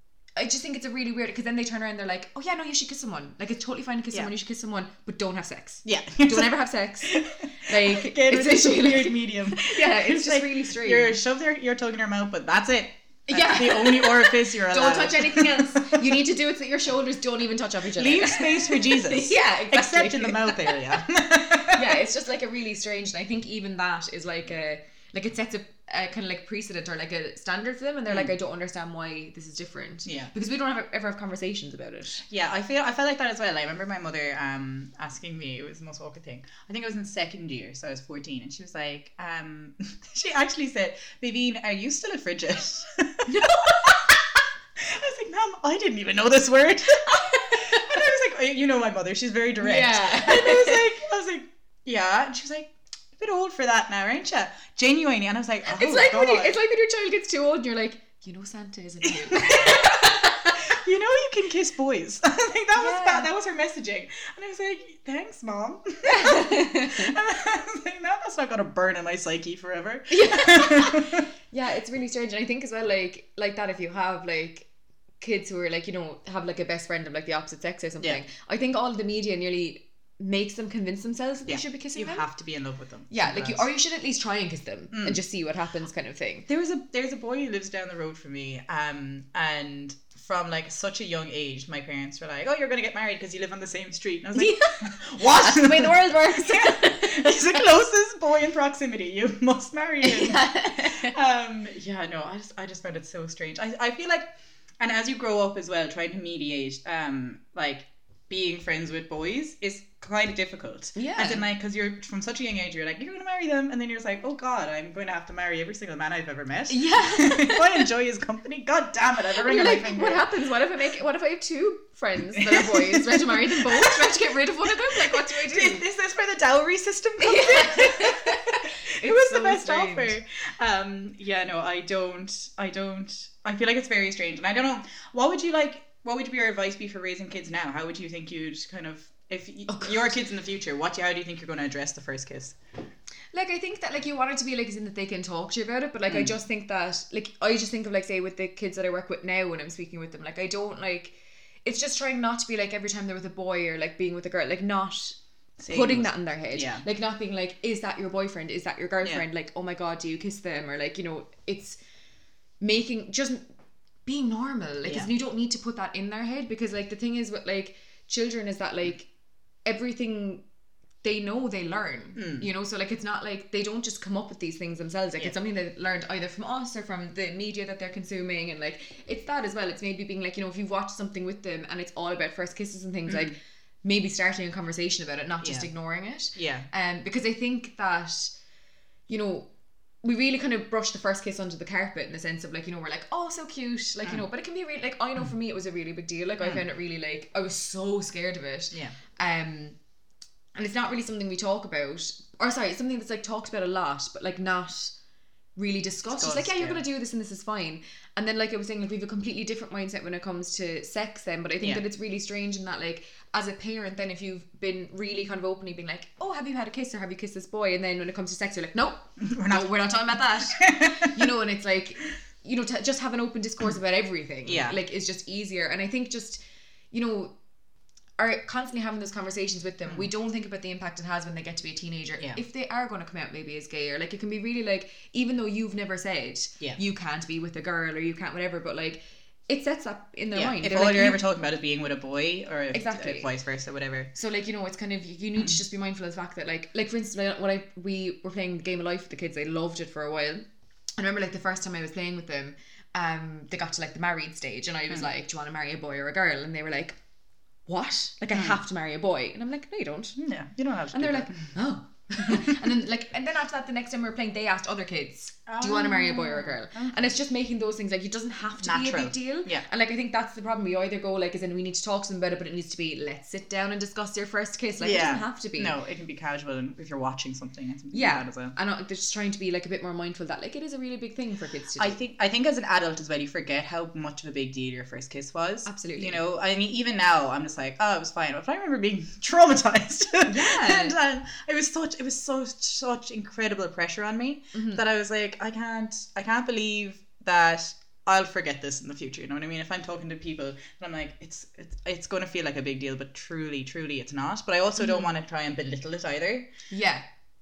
I just think it's a really weird because then they turn around and they're like oh yeah no you should kiss someone like it's totally fine to kiss Yeah. someone you should kiss someone but don't have sex yeah. don't ever have sex like Again, it's it's a weird medium. yeah it's, just like really strange You're shove their, your tongue in your mouth, but that's it. That's Yeah. the only orifice you're allowed. don't touch anything else you need to do it so that your shoulders don't even touch off each other Leave space for Jesus. yeah exactly. except in the mouth area. yeah, it's just like a really strange, and I think even that is like a like it sets a, a kind of like precedent or like a standard for them, and they're like, I don't understand why this is different. Yeah. because we don't have, ever have conversations about it. Yeah, I feel I felt like that as well. I remember my mother um asking me, it was the most awkward thing. I think I was in second year, so I was 14, and she was like, um she actually said, Bavine, are you still a frigid? I was like, Mom, I didn't even know this word. and I was like, "Oh, you know my mother, she's very direct. Yeah. And I was like, I was like, yeah. And she was like, a bit old for that now, aren't you? Genuinely. And I was like, oh, it's like when you, it's like when your child gets too old, and you're like, you know, Santa isn't you. you know you can kiss boys. I think that was Yeah. that, that was her messaging. And I was like, thanks, mom. and I was like, no, that's not gonna burn in my psyche forever. Yeah. yeah, it's really strange, and I think as well, like like that, if you have like kids who are like you know have like a best friend of like the opposite sex or something, Yeah. I think all the media nearly makes them convince themselves that Yeah. they should be kissing you them. have to be in love with them. yeah, like you, or you should at least try and kiss them Mm. and just see what happens, kind of thing. There was a there's a boy who lives down the road from me, um, and from like such a young age, my parents were like, "Oh, you're gonna get married because you live on the same street." And I was like, "What? That's the way the world works. He's the closest boy in proximity. You must marry him." um yeah no i just i just found it so strange i, I feel like and as you grow up as well trying to mediate um like being friends with boys is kind of difficult Yeah. as in like because you're from such a young age you're like you're gonna marry them and then you're just like oh god i'm going to have to marry every single man i've ever met Yeah. if i enjoy his company god damn it i have a ring on like, my finger what happens? What if I make? What if I have two friends that are boys? Do I have to marry them both? Do I have to get rid of one of them? Like, what do I is, do? is this where the dowry system comes in? It was so the best strange. offer. Um, yeah, no, I don't. I don't. I feel like it's very strange, and I don't know. What would you like? What would be your advice be for raising kids now? How would you think you'd kind of if y- Oh, your kids in the future, what how do you think you're going to address the first kiss? Like I think that like you want it to be like as in that they can talk to you about it, but like I mm. just think that like I just think of like say with the kids that I work with now when I'm speaking with them, like I don't like it's just trying not to be like every time they're with a boy or like being with a girl, like not Saying putting that in their head. Yeah. Like not being like, is that your boyfriend? Is that your girlfriend? Like, oh my god, do you kiss them? Or like, you know, it's making just being normal. Like Yeah. you don't need to put that in their head because like the thing is with like children is that like everything they know they learn you know so like it's not like they don't just come up with these things themselves like Hmm. Yeah. it's something they learned either from us or from the media that they're consuming and like it's that as well it's maybe being like you know if you've watched something with them and it's all about first kisses and things like maybe starting a conversation about it not just Hmm. Yeah. ignoring it Yeah. um because i think that you know we really kind of brush the first kiss under the carpet in the sense of like you know we're like oh so cute like Mm. you know but it can be really like i know for me it was a really big deal like i found it really like i was so scared of it Yeah. um and it's not really something we talk about or sorry something that's like talked about a lot but like not really discussed it's like yeah you're yeah. gonna do this and this is fine and then like I was saying like we have a completely different mindset when it comes to sex then but I think Yeah. that it's really strange in that like as a parent then if you've been really kind of openly being like oh have you had a kiss or have you kissed this boy and then when it comes to sex you're like no We're no not. we're not talking about that you know and it's like you know to just have an open discourse about everything Yeah. like it's just easier and i think just you know are constantly having those conversations with them we don't think about the impact it has when they get to be a teenager Mm. Yeah. if they are going to come out maybe as gay or like it can be really like even though you've never said Yeah. you can't be with a girl or you can't whatever but like it sets up in their Yeah. mind If all like, you're you- ever talking about is being with a boy or if- Exactly. uh, vice versa, whatever. so like you know it's kind of you need to just be mindful of the fact that like like for instance when I we were playing the game of life with the kids, I loved it for a while. I remember like the first time I was playing with them, um, they got to like the married stage, and I was like, "Do you want to marry a boy or a girl?" And they were like, "What? Like I hmm. have to marry a boy?" And I'm like, "No, you don't." Yeah, you don't have to. And they're like, "No." and then like and then after that the next time we were playing they asked other kids do you want to marry a boy or a girl and it's just making those things like it doesn't have to be a big deal Yeah. and like I think that's the problem we either go like is in we need to talk to them about it but it needs to be let's sit down and discuss your first kiss like it doesn't have to be No, it can be casual, and if you're watching something, it's yeah as well. and uh, they're just trying to be like a bit more mindful that like it is a really big thing for kids to do I think I think as an adult as well, you forget how much of a big deal your first kiss was. Absolutely. You know, I mean, even now, I'm just like, oh, it was fine. But I remember being traumatized. Yeah. and um, it was such, it was so such incredible pressure on me Mhm. that I was like, I can't, I can't believe that. I'll forget this in the future. You know what I mean? If I'm talking to people and I'm like, it's it's, it's going to feel like a big deal, but truly, truly, it's not. But I also don't want to try and belittle it either yeah